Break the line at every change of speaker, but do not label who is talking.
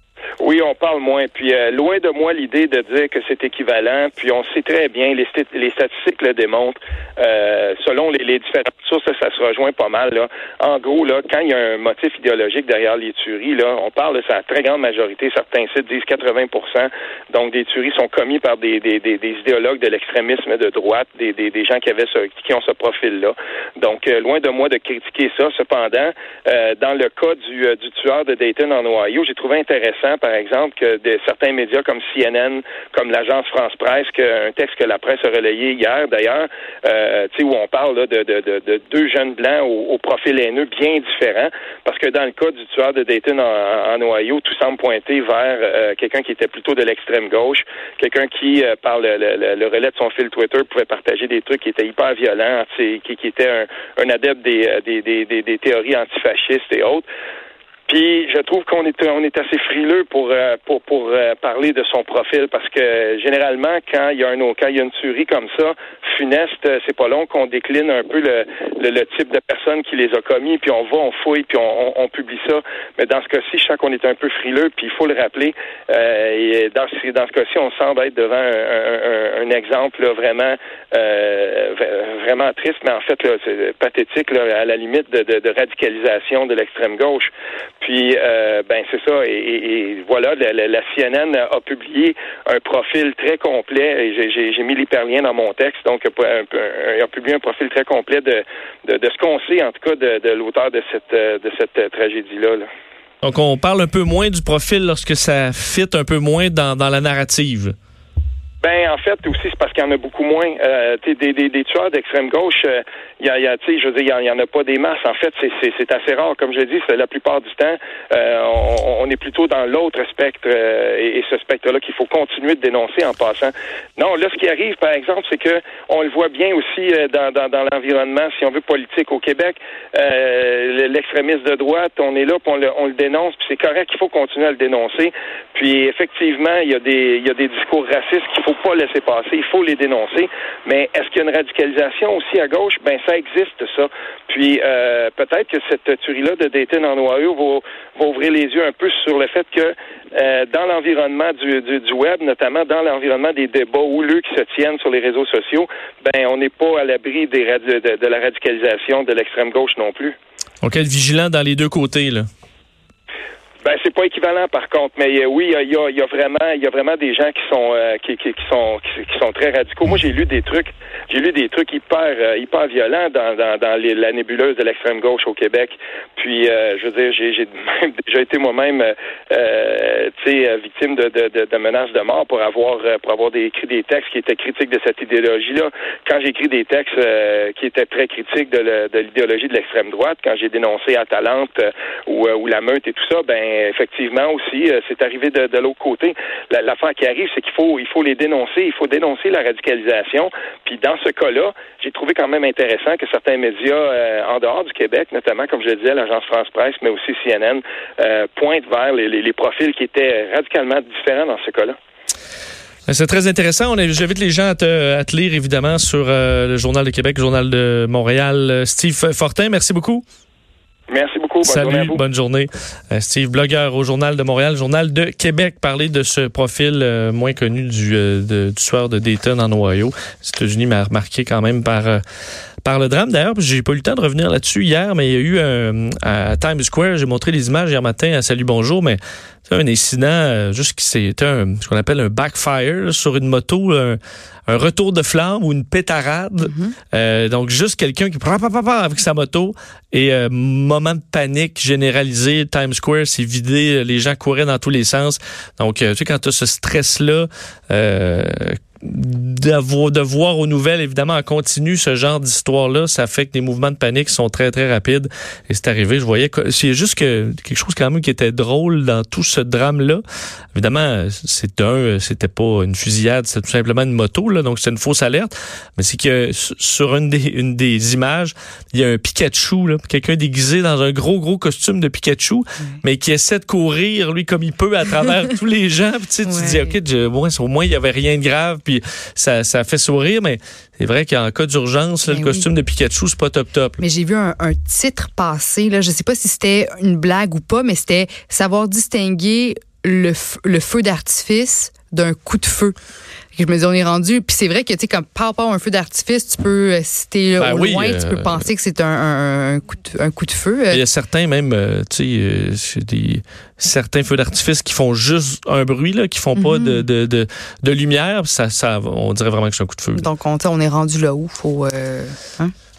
Oui, on parle moins. Puis euh, loin de moi l'idée de dire que c'est équivalent. Puis on sait très bien, les, les statistiques le démontrent. Euh, selon les, différentes sources, ça, se rejoint pas mal. En gros, là, quand il y a un motif idéologique derrière les tueries, là, on parle de sa très grande majorité. Certains sites disent 80% Donc des tueries sont commises par des, idéologues de l'extrémisme de droite, des, des, des gens qui avaient ce, qui ont ce profil-là. Donc euh, loin de moi de critiquer ça. Cependant, dans le cas du, du tueur de Dayton en Ohio, j'ai trouvé intéressant par exemple, que de, certains médias comme CNN, comme l'agence France Presse, un texte que la presse a relayé hier, d'ailleurs, euh, où on parle de, de, de, deux jeunes blancs au, profil haineux bien différent, parce que dans le cas du tueur de Dayton en, Ohio, tout semble pointer vers euh, quelqu'un qui était plutôt de l'extrême gauche, quelqu'un qui, euh, par le, relais de son fil Twitter, pouvait partager des trucs qui étaient hyper violents, qui, qui était un, adepte euh, des, des théories antifascistes et autres. Puis je trouve qu'on est on est assez frileux pour euh, pour pour euh, parler de son profil parce que généralement quand il y a un quand il y a une tuerie comme ça funeste, euh, c'est pas long qu'on décline un peu le, le, type de personne qui les a commis puis on va on fouille puis on, on, publie ça. Mais dans ce cas-ci, je sens qu'on est un peu frileux puis il faut le rappeler. et dans ce dans ce cas-ci, on semble être devant un, un, exemple vraiment vraiment triste, mais en fait là, c'est pathétique là, à la limite de, de, de radicalisation de l'extrême gauche. Puis, euh, ben c'est ça. Et, voilà, la, CNN a publié un profil très complet. J'ai mis l'hyperlien dans mon texte. Donc, il a publié un profil très complet de, de, ce qu'on sait, en tout cas, de, l'auteur de cette, de cette tragédie-là.
Donc, on parle un peu moins du profil lorsque ça fit un peu moins dans, dans la narrative.
Ben en fait aussi c'est parce qu'il y en a beaucoup moins. Euh, des, des, des tueurs d'extrême gauche, il euh, y a, y a je veux dire, il y, en a pas des masses. En fait, c'est assez rare. Comme je dis, c'est la plupart du temps, euh, on, on, est plutôt dans l'autre spectre euh, et, ce spectre-là qu'il faut continuer de dénoncer en passant. Non, là, ce qui arrive, par exemple, c'est que on le voit bien aussi dans, dans, dans l'environnement, si on veut politique au Québec, l'extrémisme de droite, on est là, puis on le, on le dénonce, puis c'est correct qu'il faut continuer à le dénoncer. Puis effectivement, il y a des il y a des discours racistes qu'il faut faut pas laisser passer, il faut les dénoncer. Mais est-ce qu'il y a une radicalisation aussi à gauche? Ben ça existe, ça. Puis euh, peut-être que cette tuerie-là de Dayton en Ohio va, ouvrir les yeux un peu sur le fait que euh, dans l'environnement du, web, notamment dans l'environnement des débats houleux qui se tiennent sur les réseaux sociaux, ben on n'est pas à l'abri de, la radicalisation de l'extrême gauche non plus.
Donc être vigilant dans les deux côtés, là.
Ben c'est pas équivalent par contre, mais euh, oui, il y a, y a, vraiment, il y a vraiment des gens qui sont euh, qui, qui, sont qui, sont très radicaux. Moi, j'ai lu des trucs, j'ai lu des trucs hyper euh, hyper violents dans dans, dans les, la nébuleuse de l'extrême gauche au Québec. Puis, je veux dire, j'ai déjà été moi-même, tu sais, victime de, de, de, menaces de mort pour avoir pour avoir écrit des textes qui étaient critiques de cette idéologie-là. Quand j'ai écrit des textes qui étaient très critiques de l'idéologie de l'extrême droite, quand j'ai dénoncé Atalante ou, ou la meute et tout ça, ben effectivement aussi, euh, c'est arrivé de, l'autre côté. L'affaire qui arrive, c'est qu'il faut, il faut les dénoncer, il faut dénoncer la radicalisation. Puis dans ce cas-là, j'ai trouvé quand même intéressant que certains médias euh, en dehors du Québec, notamment comme je le disais, l'agence France Presse, mais aussi CNN, euh, pointent vers les, profils qui étaient radicalement différents dans ce cas-là.
C'est très intéressant. J'invite les gens à te, lire, évidemment, sur le Journal de Québec, le Journal de Montréal. Steve Fortin, merci beaucoup.
Merci beaucoup. Bonne
Salut,
journée à vous.
bonne journée. Euh, Steve, blogueur au Journal de Montréal, Journal de Québec, parler de ce profil euh, moins connu du, euh, de, du soir de Dayton en Ohio. Les États-Unis m'a remarqué quand même par, euh, par le drame. D'ailleurs, j'ai pas eu le temps de revenir là-dessus hier, mais il y a eu un, à Times Square, j'ai montré les images hier matin à Salut Bonjour, mais c'est un incident euh, juste qui c'était un ce qu'on appelle un backfire sur une moto, un, un retour de flamme ou une pétarade. Euh, donc juste quelqu'un qui prend avec sa moto et euh, moment de panique généralisé. Times Square s'est vidé, les gens couraient dans tous les sens. Donc euh, tu sais quand tu as ce stress là. Euh, d'avoir de voir aux nouvelles. Évidemment en continu ce genre d'histoire là ça fait que les mouvements de panique sont très très rapides. Et c'est arrivé je voyais c'est juste que quelque chose quand même qui était drôle dans tout ce drame là évidemment c'est un c'était pas une fusillade c'était tout simplement une moto là. Donc c'est une fausse alerte. Mais c'est que sur une des une des images il y a un Pikachu là. Quelqu'un déguisé dans un gros gros costume de Pikachu mais qui essaie de courir lui comme il peut à travers tous les gens. Puis, tu sais, tu dis ok je- au moins au moins il y avait rien de grave. Puis ça ça fait sourire mais c'est vrai qu'en cas d'urgence
Ben
le
oui.
costume de Pikachu c'est pas top top là.
Mais j'ai vu un, un titre passer, là, je sais pas si c'était une blague ou pas, mais c'était savoir distinguer le feu d'artifice d'un coup de feu. Je me dis, on est rendu. Puis c'est vrai que, tu sais, comme par rapport à un feu d'artifice, tu peux, euh, si t'es
Ben
au
oui,
loin,
euh,
tu peux penser que c'est un, un- un coup de, un coup de feu.
Il y a certains même, euh, tu sais, euh, des certains feux d'artifice qui font juste un bruit là, qui font pas
Mhm.
de, de, de, de lumière. Ça, ça, on dirait vraiment que c'est un coup de feu. là.
Donc, on, on est rendu là où? Faut. euh, hein?